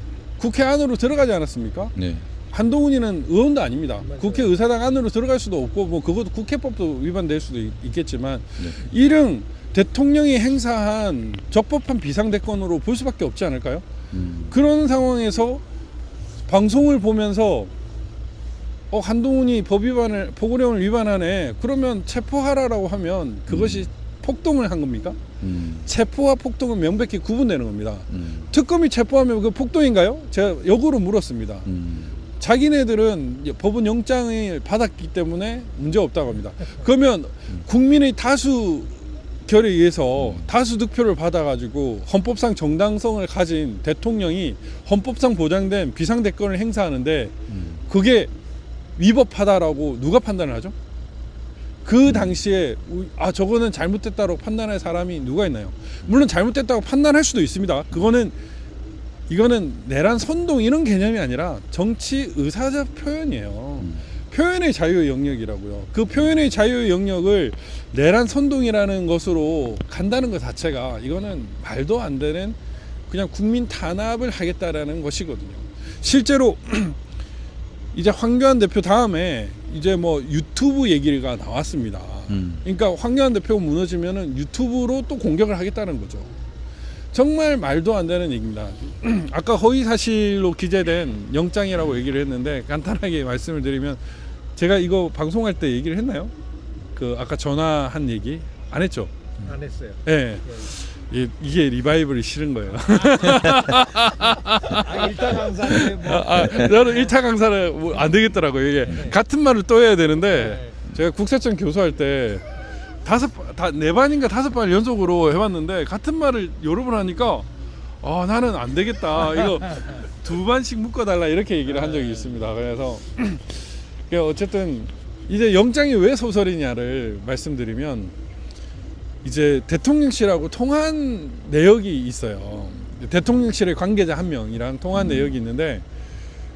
국회 안으로 들어가지 않았습니까? 네. 한동훈이는 의원도 아닙니다. 맞아요. 국회 의사당 안으로 들어갈 수도 없고 뭐 그것도 국회법도 위반될 수도 있- 있겠지만 네. 이른 대통령이 행사한 적법한 비상대권으로 볼 수밖에 없지 않을까요? 음. 그런 상황에서 방송을 보면서 어 한동훈이 법 위반을 포고령을 위반하네. 그러면 체포하라라고 하면 그것이 폭동을 한 겁니까? 음. 체포와 폭동은 명백히 구분되는 겁니다. 음. 특검이 체포하면 그 폭동인가요? 제가 역으로 물었습니다. 음. 자기네들은 법원 영장을 받았기 때문에 문제 없다고 합니다. 그러면 국민의 다수 결에 의해서 다수 득표를 받아가지고 헌법상 정당성을 가진 대통령이 헌법상 보장된 비상대권을 행사하는데 음. 그게 위법하다라고 누가 판단을 하죠? 그 당시에 우- 아 저거는 잘못됐다고 판단할 사람이 누가 있나요? 물론 잘못됐다고 판단할 수도 있습니다. 그거는 이거는 내란 선동 이런 개념이 아니라 정치 의사적 표현이에요. 표현의 자유의 영역이라고요. 그 표현의 자유의 영역을 내란 선동이라는 것으로 간다는 것 자체가 이거는 말도 안 되는 그냥 국민 탄압을 하겠다라는 것이거든요. 실제로 이제 황교안 대표 다음에 이제 뭐 유튜브 얘기가 나왔습니다. 음. 그러니까 황교안 대표가 무너지면은 유튜브로 또 공격을 하겠다는 거죠. 정말 말도 안 되는 얘기입니다. 아까 허위 사실로 기재된 영장이라고 얘기를 했는데 간단하게 말씀을 드리면 제가 이거 방송할 때 얘기를 했나요? 그 아까 전화한 얘기 안 했죠? 안 했어요. 예. 이- 이게 리바이벌이 싫은 거예요. 아, 일단 항상 뭐 아, 아, 저는 일타 강사를 뭐 안 되겠더라고요. 이게 같은 말을 또 해야 되는데 제가 국세청 교수할 때 다섯 다 네 반인가 다섯 반 연속으로 해봤는데 같은 말을 여러 번 하니까 아 나는 안 되겠다. 이거 두 반씩 묶어달라 이렇게 얘기를 한 적이 있습니다. 그래서 그 어쨌든 이제 영장이 왜 소설이냐를 말씀드리면 이제 대통령실하고 통한 내역이 있어요. 대통령실의 관계자 한 명이랑 통한 내역이 있는데